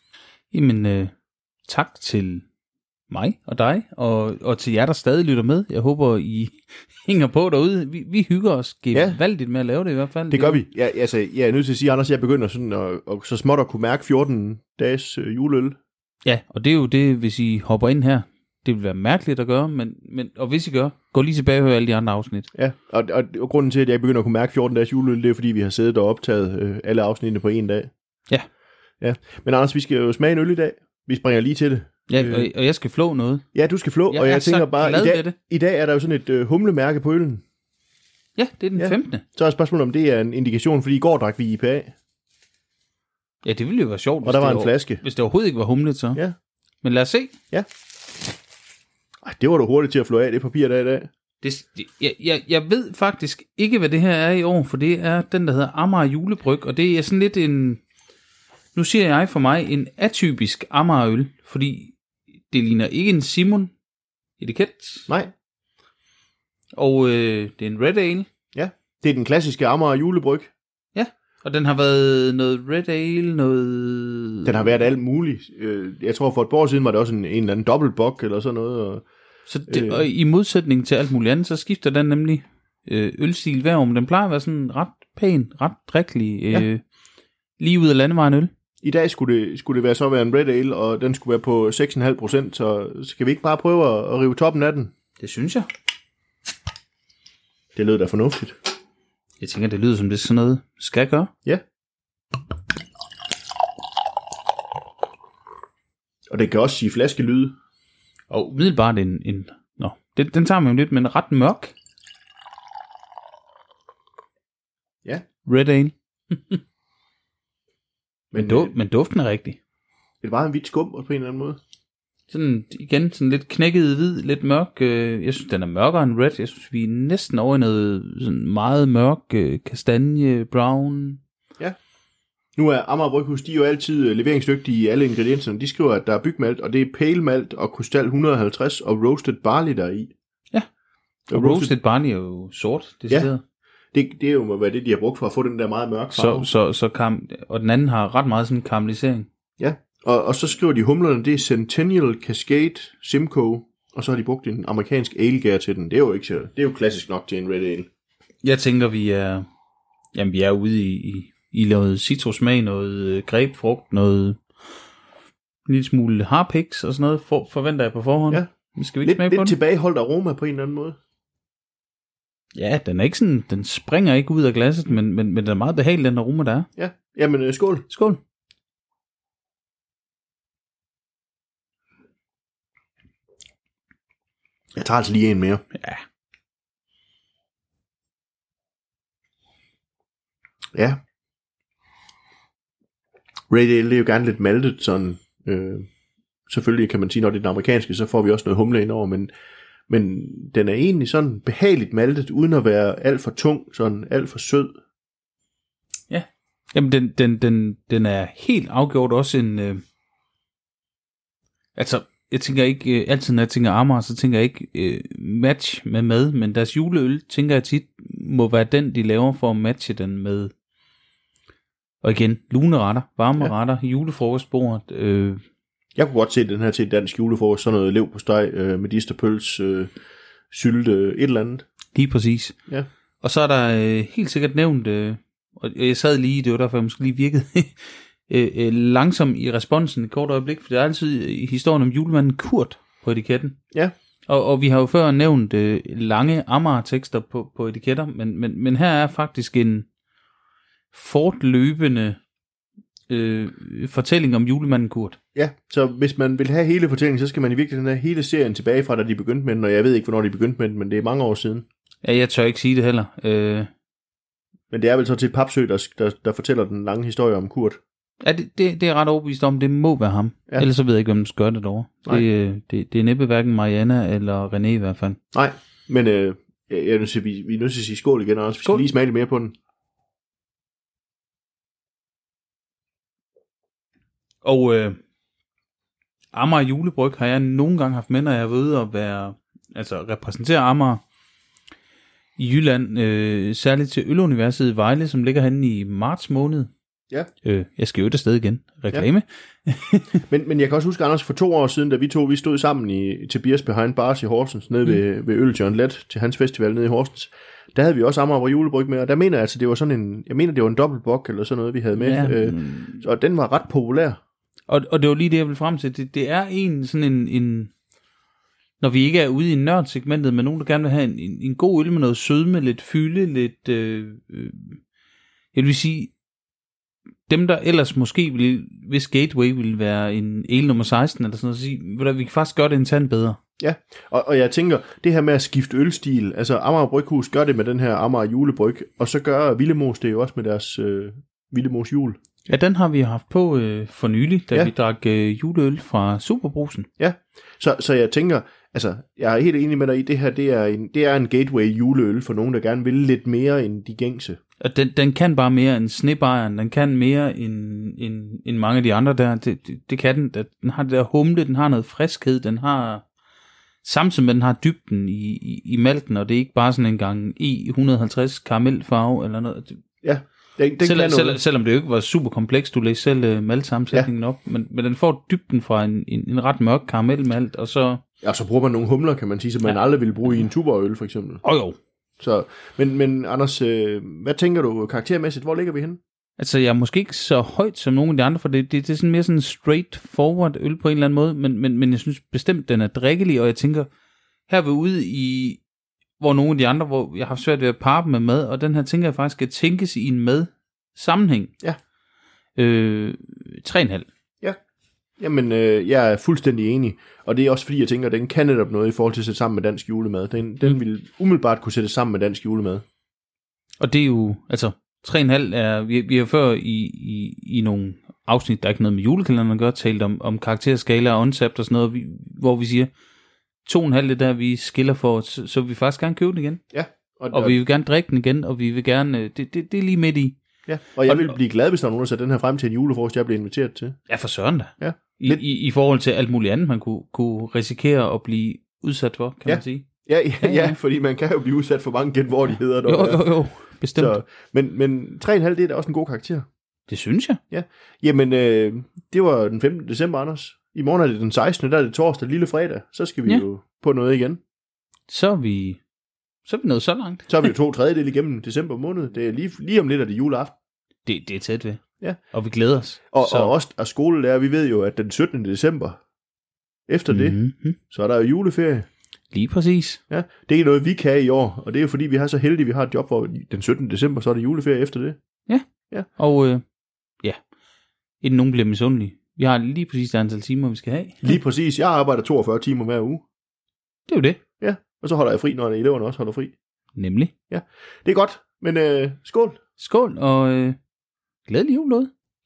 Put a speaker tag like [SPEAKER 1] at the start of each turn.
[SPEAKER 1] Jamen, øh, tak til mig og dig, og, og til jer, der stadig lytter med. Jeg håber, I hænger på derude. Vi, vi hygger os gevaldigt med at lave det i hvert fald.
[SPEAKER 2] Det gør vi. Jeg, altså, jeg er nødt til at sige, Anders, jeg begynder sådan at, og så småt at kunne mærke 14 dages øh, juleøl.
[SPEAKER 1] Ja, og det er jo det, hvis I hopper ind her. Det vil være mærkeligt at gøre, men, men og hvis I gør, gå lige tilbage og hør alle de andre afsnit.
[SPEAKER 2] Ja, og, og, og grunden til, at jeg begynder at kunne mærke 14 dages juleøl, det er, fordi vi har siddet og optaget øh, alle afsnittene på en dag.
[SPEAKER 1] Ja.
[SPEAKER 2] Ja, men Anders, vi skal jo smage en øl i dag. Vi springer lige til det.
[SPEAKER 1] Ja,
[SPEAKER 2] Øh.
[SPEAKER 1] og, og jeg skal flå noget.
[SPEAKER 2] Ja, du skal flå,
[SPEAKER 1] Jeg
[SPEAKER 2] og
[SPEAKER 1] er
[SPEAKER 2] jeg
[SPEAKER 1] så
[SPEAKER 2] tænker bare,
[SPEAKER 1] glad
[SPEAKER 2] i
[SPEAKER 1] ved
[SPEAKER 2] dag,
[SPEAKER 1] det.
[SPEAKER 2] i dag er der jo sådan et øh, humlemærke på øllen.
[SPEAKER 1] Ja, det er den
[SPEAKER 2] Ja.
[SPEAKER 1] ja. 15.
[SPEAKER 2] Så er spørgsmålet, om det er en indikation, fordi i går drak vi IPA,
[SPEAKER 1] Ja, det ville jo være sjovt,
[SPEAKER 2] og der
[SPEAKER 1] det
[SPEAKER 2] var en
[SPEAKER 1] over-
[SPEAKER 2] flaske.
[SPEAKER 1] hvis det overhovedet ikke var humlet så.
[SPEAKER 2] Ja.
[SPEAKER 1] Men lad os se.
[SPEAKER 2] Ej, det var du hurtigt til at flå af det papir der i dag.
[SPEAKER 1] Det, det, jeg, jeg, jeg ved faktisk ikke, hvad det her er i år, for det er den, der hedder Amager Julebryg, og det er sådan lidt en, nu siger jeg for mig, en atypisk Amagerøl, fordi det ligner ikke en Simon etiket,
[SPEAKER 2] Nej,
[SPEAKER 1] og øh, det er en Red Ale,
[SPEAKER 2] det er den klassiske Amager julebryg.
[SPEAKER 1] og den har været noget Red Ale, noget...
[SPEAKER 2] Den har været alt muligt. Øh, Jeg tror, for et par år siden var det også en, en eller anden dobbeltbok eller sådan noget. Og,
[SPEAKER 1] Så det,
[SPEAKER 2] øh.
[SPEAKER 1] øh... og i modsætning til alt muligt andet, så skifter den nemlig øh, ølstil hver år, men den plejer at være sådan ret pæn, ret drikkelig, øh, ja. lige ud af landevejen øl.
[SPEAKER 2] I dag skulle det, skulle det være så være en Red Ale, og den skulle være på 6,5 procent, så skal vi ikke bare prøve at, at rive toppen af den?
[SPEAKER 1] Det synes jeg.
[SPEAKER 2] Det lød da fornuftigt.
[SPEAKER 1] Jeg tænker, det lyder som det er sådan noget skal gøre.
[SPEAKER 2] Ja. Og det kan også sige flaskelyde.
[SPEAKER 1] Og umiddelbart en... en nå, den, den tager man jo lidt, men ret mørk.
[SPEAKER 2] Ja.
[SPEAKER 1] Red Ale. Men, du,
[SPEAKER 2] øh,
[SPEAKER 1] men duften er rigtig.
[SPEAKER 2] det var en hvidt skum på en eller anden måde.
[SPEAKER 1] Sådan igen, sådan lidt knækket hvid, lidt mørk. Øh, jeg synes, den er mørkere end Red. Jeg synes, vi er næsten over i noget sådan meget mørk øh, kastanje, brown.
[SPEAKER 2] Nu er Amager Bryghus, de er jo altid øh, leveringsdygtige i alle ingredienserne. De skriver, at der er bygmalt, og det er pale malt og krystal 150 og roasted barley, der er i.
[SPEAKER 1] Ja.
[SPEAKER 2] Og
[SPEAKER 1] Og
[SPEAKER 2] roasted,
[SPEAKER 1] roasted barley er jo sort, det
[SPEAKER 2] Ja.
[SPEAKER 1] ja,
[SPEAKER 2] det, det er jo må være det, de har brugt for at få den der meget mørke
[SPEAKER 1] så,
[SPEAKER 2] farve. Så...
[SPEAKER 1] så, så kam, Og den anden har ret meget sådan karamellisering.
[SPEAKER 2] Og, og så skriver de humlerne, det er Centennial Cascade Simcoe, og så har de brugt en amerikansk alegær til den. Det er jo ikke så, det er jo klassisk nok til en red ale.
[SPEAKER 1] Jeg tænker, vi er, jamen, vi er ude i, i, i noget citrusmag, noget øh, grebfrugt, noget en lille smule harpiks og sådan noget, for, forventer jeg på forhånd.
[SPEAKER 2] Ja.
[SPEAKER 1] Men skal vi ikke
[SPEAKER 2] Lidt,
[SPEAKER 1] smage på
[SPEAKER 2] lidt
[SPEAKER 1] den?
[SPEAKER 2] tilbageholdt aroma på en eller anden måde.
[SPEAKER 1] Ja, den er ikke sådan, den springer ikke ud af glasset, men, men, men den er meget behagelig, den aroma, der er.
[SPEAKER 2] Ja, jamen øh, skål.
[SPEAKER 1] Skål.
[SPEAKER 2] Jeg tager altså lige en mere.
[SPEAKER 1] Ja.
[SPEAKER 2] Ja. Red Ale, det er jo gerne lidt maltet, sådan. Øh, selvfølgelig kan man sige, når det er den amerikanske, så får vi også noget humle indover, men, men den er egentlig sådan behageligt maltet, uden at være alt for tung, sådan alt for sød.
[SPEAKER 1] Jamen, den, den, den, den er helt afgjort også en... Øh, altså, jeg tænker ikke... Øh, altid, når jeg tænker Amager, så tænker jeg ikke øh, match med mad, men deres juleøl, tænker jeg tit, må være den, de laver for at matche den med... Og igen, lune retter, varme
[SPEAKER 2] Ja.
[SPEAKER 1] ja. retter, julefrokostbordet. Øh,
[SPEAKER 2] Jeg kunne godt se den her til et dansk julefrokost, sådan noget lev på steg, øh, medisterpøls, øh, sylte, øh, et eller andet.
[SPEAKER 1] lige præcis.
[SPEAKER 2] Ja.
[SPEAKER 1] Og så er der øh, helt sikkert nævnt... Øh, og jeg sad lige, det var derfor, jeg måske lige virkede... øh, øh, langsom i responsen et kort øjeblik, for der er altid øh, i historien om julemanden Kurt på etiketten.
[SPEAKER 2] Ja,
[SPEAKER 1] Og, og vi har jo før nævnt øh, lange Amager-tekster på, på etiketter, men, men, men her er faktisk en fortløbende øh, fortælling om julemanden Kurt.
[SPEAKER 2] Ja, så hvis man vil have hele fortællingen, så skal man i virkeligheden have hele serien tilbage fra, da de begyndte med den, og jeg ved ikke, hvornår de begyndte med den, men det er mange år siden.
[SPEAKER 1] Ja, jeg tør ikke sige det heller. Øh,
[SPEAKER 2] Men det er vel så til Papsø, der, der, der fortæller den lange historie om Kurt.
[SPEAKER 1] ja, det, det, det er jeg ret overbevist om, det må være ham.
[SPEAKER 2] Ja.
[SPEAKER 1] Ja. Ellers så ved jeg ikke, hvem der gør det derovre.
[SPEAKER 2] Nej.
[SPEAKER 1] Det, øh, det, det er næppe hverken Mariana eller René i hvert fald.
[SPEAKER 2] Nej, men øh, jeg, jeg er nødt til, vi, vi er nødt til at sige skål igen, Anders. Vi skal
[SPEAKER 1] Skål.
[SPEAKER 2] lige smage lidt mere på den.
[SPEAKER 1] Og øh, Amager Julebryg har jeg nogle gange haft med, når jeg er ude at være, altså repræsentere Amager i Jylland, øh, særligt til Øluniversitet i Vejle, som ligger henne i marts måned.
[SPEAKER 2] Ja.
[SPEAKER 1] Øh, jeg skal jo et afsted igen. Reklame.
[SPEAKER 2] Men, men jeg kan også huske, Anders, for to år siden, da vi to vi stod sammen i, til Beers Behind Bars i Horsens, nede ved, ved Øl John Let, til hans festival nede i Horsens, der havde vi også Amager og julebryg med, og der mener jeg altså, det var sådan en, jeg mener, det var en dobbeltbok eller sådan noget, vi havde med,
[SPEAKER 1] Ja, Mm.
[SPEAKER 2] ja, øh, og den var ret populær.
[SPEAKER 1] Og, og det var lige det, jeg ville frem til. Det, det er en sådan en, en... Når vi ikke er ude i nørdsegmentet, men nogen, der gerne vil have en, en, en god øl med noget sødme, lidt fylde, lidt... Øh, øh, jeg vil sige, dem der ellers måske ville, hvis Gateway ville være en el nummer 16 eller sådan noget, så sige, ved du hvad, vi kan faktisk gøre det en tand bedre.
[SPEAKER 2] Ja, og, og jeg tænker, det her med at skifte ølstil, altså Amager Bryghus gør det med den her Amager julebryg, og så gør Villemos det jo også med deres øh, Villemos jul.
[SPEAKER 1] Ja, den har vi haft på øh, for nylig, da
[SPEAKER 2] Ja.
[SPEAKER 1] ja. vi drak øh, juleøl fra Superbrusen.
[SPEAKER 2] Ja, så, så jeg tænker, altså, jeg er helt enig med dig i, det her, det er en, det er en gateway juleøl for nogen, der gerne vil lidt mere end de gængse.
[SPEAKER 1] Og den, den kan bare mere end snebejeren, den kan mere end, end, end mange af de andre der. Det, det, det kan den. Den- Den har det der humle, den har noget friskhed, den har... Samtidig med, at den har dybden i, i, i malten, og det er ikke bare sådan E en gang E150 karamelfarve eller noget. Det-
[SPEAKER 2] Ja, den, den
[SPEAKER 1] Selv,
[SPEAKER 2] kan
[SPEAKER 1] selv, selvom det jo ikke var super komplekst, du læste selv øh, maltsammensætningen ja. op, men, men den får dybden fra en, en, en ret mørk karamelmalt, og så...
[SPEAKER 2] Og så bruger man nogle humler, kan man sige, som man ja. aldrig ville bruge i en tuborøl, for eksempel.
[SPEAKER 1] Åh oh, jo,
[SPEAKER 2] Så, men, men Anders, øh, hvad tænker du karaktermæssigt? Hvor ligger vi henne?
[SPEAKER 1] Altså, jeg er måske ikke så højt som nogen af de andre, for det, det, det er sådan mere sådan en straight forward øl på en eller anden måde, men, men, men jeg synes bestemt, den er drikkelig, og jeg tænker, her er vi ude i, hvor nogle af de andre, hvor jeg har haft svært ved at parre dem med mad, og den her tænker jeg faktisk skal tænkes i en med sammenhæng.
[SPEAKER 2] Ja.
[SPEAKER 1] Øh, 3,5.
[SPEAKER 2] Jamen, øh, jeg er fuldstændig enig, og det er også fordi, jeg tænker, at den kan netop noget i forhold til at sætte sammen med dansk julemad. Den, den vil umiddelbart kunne sætte sammen med dansk julemad.
[SPEAKER 1] Og det er jo, altså, 3,5 er, vi, vi har før i, i, i nogle afsnit, der er ikke noget med julekalenderen at gøre, talt om, om karakterskala og concept og sådan noget, vi, hvor vi siger, 2,5 det der, vi skiller for, så, så vil vi faktisk gerne købe den igen.
[SPEAKER 2] Ja, og,
[SPEAKER 1] Og vi vil gerne drikke den igen, og vi vil gerne... øh, Det, det, det er lige midt i.
[SPEAKER 2] ja, og jeg
[SPEAKER 1] og-
[SPEAKER 2] vil blive glad, hvis der er nogen, der sætter den her frem til en julefrokost, jeg bliver inviteret til.
[SPEAKER 1] Ja, for søren da.
[SPEAKER 2] Ja,
[SPEAKER 1] I,
[SPEAKER 2] lidt-
[SPEAKER 1] i, I forhold til alt muligt andet, man kunne, kunne risikere at blive udsat for, kan
[SPEAKER 2] Ja.
[SPEAKER 1] man sige.
[SPEAKER 2] Ja, ja, ja,
[SPEAKER 1] Ja, ja.
[SPEAKER 2] ja, fordi man kan jo blive udsat for mange genvordigheder.
[SPEAKER 1] Jo, jo, jo. Bestemt.
[SPEAKER 2] Så,
[SPEAKER 1] Så.
[SPEAKER 2] men, men 3,5 det er da også en god karakter.
[SPEAKER 1] Det synes jeg.
[SPEAKER 2] Jamen, øh, det var den 15. december, Anders. I morgen er det den 16. Der er det torsdag, lille fredag. Så skal vi ja.
[SPEAKER 1] Ja.
[SPEAKER 2] jo på noget igen.
[SPEAKER 1] Så er vi, så er vi nået så langt.
[SPEAKER 2] Så er vi jo to tredjedel igennem december måned. Det er lige, lige om lidt, er det juleaften.
[SPEAKER 1] Det, det er tæt ved.
[SPEAKER 2] Ja.
[SPEAKER 1] Og vi glæder os.
[SPEAKER 2] Og,
[SPEAKER 1] så.
[SPEAKER 2] og os og skolelærer, vi ved jo, at den 17. december, efter det,
[SPEAKER 1] Mm-hmm.
[SPEAKER 2] så er der jo juleferie.
[SPEAKER 1] Lige præcis.
[SPEAKER 2] Ja, det er noget, vi kan i år, og det er jo fordi, vi har så heldige, at vi har et job, hvor den 17. december, så er det juleferie efter det.
[SPEAKER 1] Og øh, ja, inden nogen bliver misundelige. Vi har lige præcis det antal timer, vi skal have.
[SPEAKER 2] Lige præcis. Jeg arbejder 42 timer hver uge,
[SPEAKER 1] Det er jo det.
[SPEAKER 2] og så holder jeg fri, når eleverne også holder fri.
[SPEAKER 1] Nemlig.
[SPEAKER 2] Det er godt, men øh, skål.
[SPEAKER 1] Skål, og øh, glædelig jul, Lod.